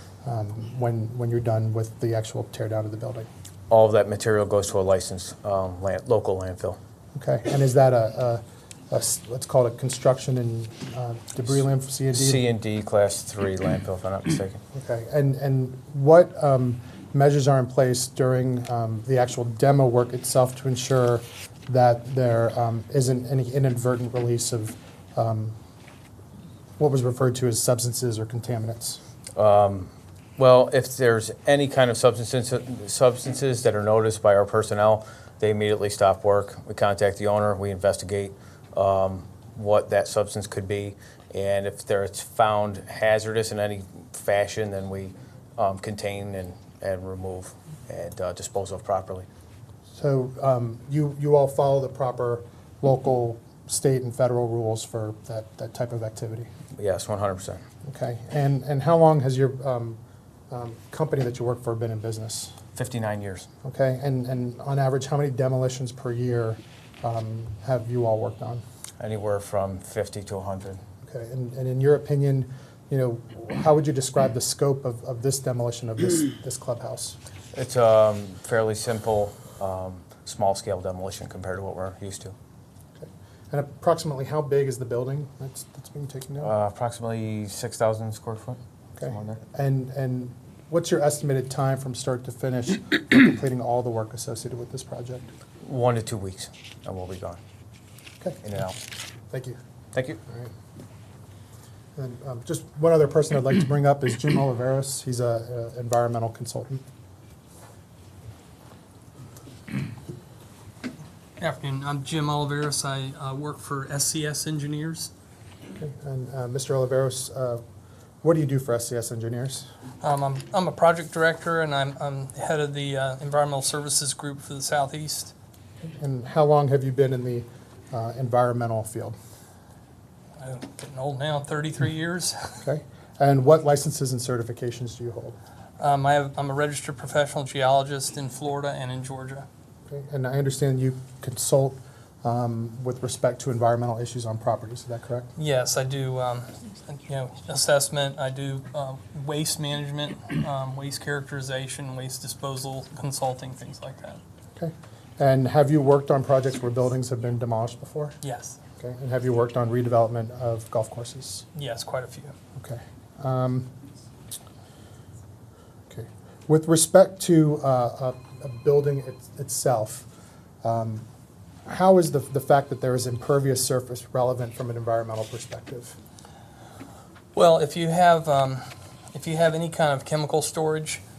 um, when, when you're done with the actual tear down of the building? All of that material goes to a licensed um, land, local landfill. Okay, and is that a, a- a s- let's call it a construction and uh, debris land for CND? C and D Class 3 landfill, if I'm not mistaken. Okay, and, and what um, measures are in place during um, the actual demo work itself to ensure that there um, isn't any inadvertent release of um, what was referred to as substances or contaminants? Well, if there's any kind of substances, substances that are noticed by our personnel, they immediately stop work. We contact the owner, we investigate um, what that substance could be, and if there it's found hazardous in any fashion, then we um, contain and, and remove and uh, dispose of properly. So um, you, you all follow the proper local, state, and federal rules for that, that type of activity? Yes, 100%. Okay, and, and how long has your um, um, company that you work for been in business? 59 years. Okay, and, and on average, how many demolitions per year um, have you all worked on? Anywhere from 50 to 100. Okay, and, and in your opinion, you know, how would you describe the scope of, of this demolition of this, this clubhouse? It's a fairly simple, um, small-scale demolition compared to what we're used to. Okay. And approximately how big is the building that's, that's being taken down? Uh, approximately 6,000 square foot. okay. somewhere in there. And, and what's your estimated time from start to finish for completing all the work associated with this project? One to two weeks, and we'll be gone. Okay, In and out. thank you. Thank you. All right. And um, just one other person I'd like to bring up is Jim Oliveros. He's a, a environmental consultant. Afternoon, I'm Jim Oliveris. I uh, work for SCS Engineers. Okay. And uh, Mr. Oliveros, uh, what do you do for SCS engineers? Um, I'm, I'm a project director and I'm, I'm head of the uh, Environmental Services Group for the Southeast. And how long have you been in the uh, environmental field? I'm getting old now, 33 years. Okay. And what licenses and certifications do you hold? Um, I have, I'm a registered professional geologist in Florida and in Georgia. Okay. And I understand you consult um, with respect to environmental issues on properties. Is that correct? Yes, I do, um, you know, assessment, I do uh, waste management, um, waste characterization, waste disposal, consulting, things like that. Okay. And have you worked on projects where buildings have been demolished before? Yes, Okay, and have you worked on redevelopment of golf courses? yes, quite a few. Okay. Um, Okay. With respect to uh, a a building it- itself, um, how is the the fact that there is impervious surface relevant from an environmental perspective? Well, if you have, um, if you have any kind of chemical storage